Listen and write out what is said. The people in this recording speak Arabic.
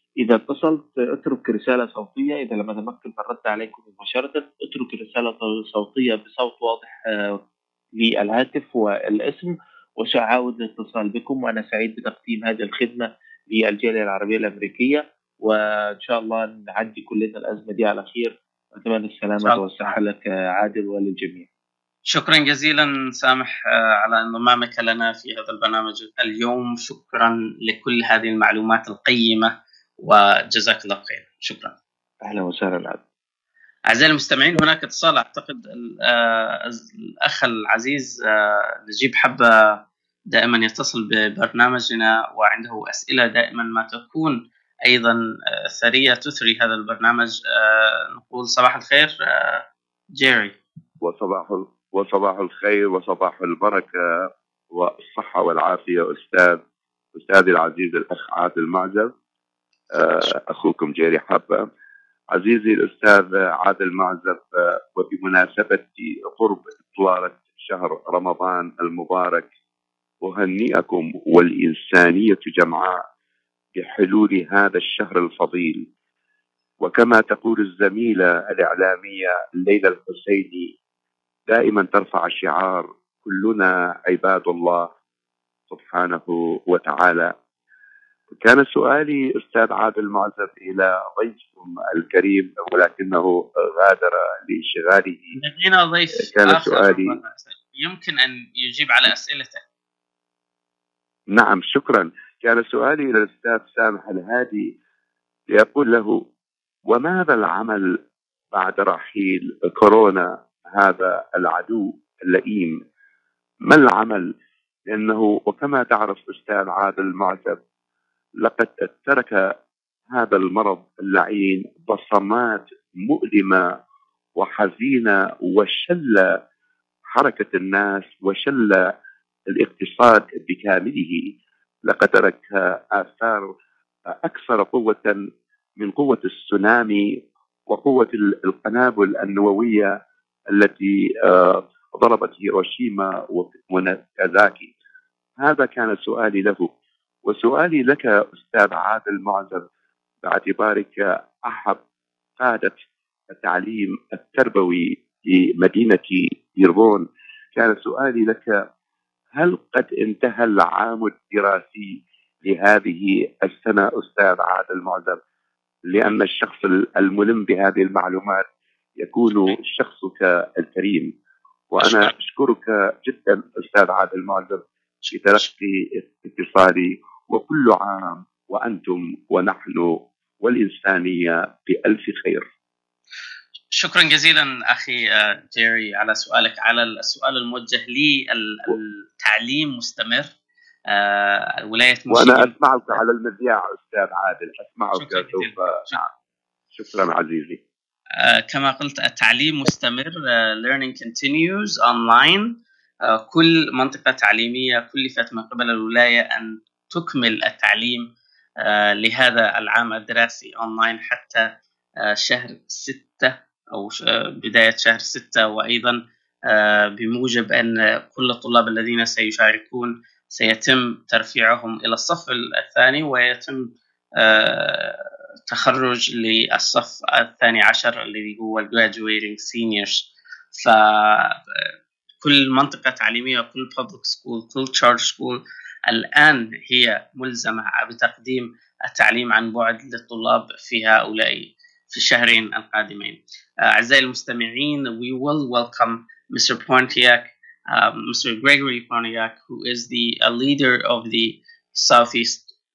إذا اتصلت اترك رسالة صوتية. إذا لم أتمكن من الرد عليكم مباشرة اترك رسالة صوتية بصوت واضح للهاتف والاسم. وسأعاود الاتصال بكم وأنا سعيد بتقديم هذه الخدمة للجالية العربية الأمريكية وإن شاء الله نعدي كلنا الأزمة دي على خير. أتمنى السلامة والصحة لك عادل وللجميع. شكرا جزيلا سامح على انضمامك لنا في هذا البرنامج اليوم. شكرا لكل هذه المعلومات القيمة وجزاك الله خير شكرا. أهلا وسهلا. عبد أعزائي المستمعين هناك اتصال أعتقد الأخ العزيز نجيب حبة دائما يتصل ببرنامجنا وعنده أسئلة دائما ما تكون أيضا ثرية تثري هذا البرنامج. نقول صباح الخير جيري. وصباح وصباح الخير وصباح البركة والصحة والعافية أستاذ أستاذي العزيز الأخ عادل معجب أخوكم جيري حبه عزيزي الأستاذ عادل معزب وبمناسبة قرب إطلالة شهر رمضان المبارك أهنئكم والإنسانية جمعاء بحلول هذا الشهر الفضيل. وكما تقول الزميلة الإعلامية ليلى الحسيني دائما ترفع شعار كلنا عباد الله سبحانه وتعالى. كان سؤالي أستاذ عادل معزب إلى ضيفكم الكريم ولكنه غادر لانشغاله. لدينا ضيف كان سؤالي يمكن أن يجيب على اسئلته نعم شكرا. كان سؤالي إلى الأستاذ سامح الهادي ليقول له وماذا العمل بعد رحيل كورونا هذا العدو اللئيم؟ ما العمل؟ لأنه وكما تعرف أستاذ عادل معزب لقد ترك هذا المرض اللعين بصمات مؤلمة وحزينة وشل حركة الناس وشل الاقتصاد بكامله لقد ترك آثار أكثر قوة من قوة السونامي وقوة القنابل النووية التي ضربت هيروشيما وناكازاكي. هذا كان سؤالي له. وسؤالي لك أستاذ عادل معزب باعتبارك أحد قادة التعليم التربوي في مدينة ديربون كان سؤالي لك هل قد انتهى العام الدراسي لهذه السنة أستاذ عادل معزب لأن الشخص الملم بهذه المعلومات يكون شخصك الكريم. وأنا أشكرك. جدا أستاذ عادل معذب في تلقي اتصالي وكل عام وأنتم ونحن والإنسانية بألف خير. شكرا جزيلا أخي آه، جيري على سؤالك على السؤال الموجه لي التعليم مستمر آه، ولايه وأنا أسمعك على المذياع أستاذ عادل أسمعك سوف. نعم. شكرا عزيزي. آه، كما قلت التعليم مستمر learning continues online كل منطقة تعليمية كلفت من قبل الولاية أن تكمل التعليم لهذا العام الدراسي أونلاين حتى شهر ستة. أو بداية شهر ستة وأيضا آه، بموجب أن كل الطلاب الذين سيشاركون سيتم ترفيعهم إلى الصف الثاني ويتم آه، تخرج للصف الثاني عشر الذي هو graduating seniors. فكل منطقة تعليمية كل public school كل charter school الآن هي ملزمة بتقديم التعليم عن بعد للطلاب في هؤلاء في الشهرين القادمين. Uh, أعزائي المستمعين we will welcome Mr. Pontiac um, Mr. Gregory Pontiac who is the a leader of the Southeast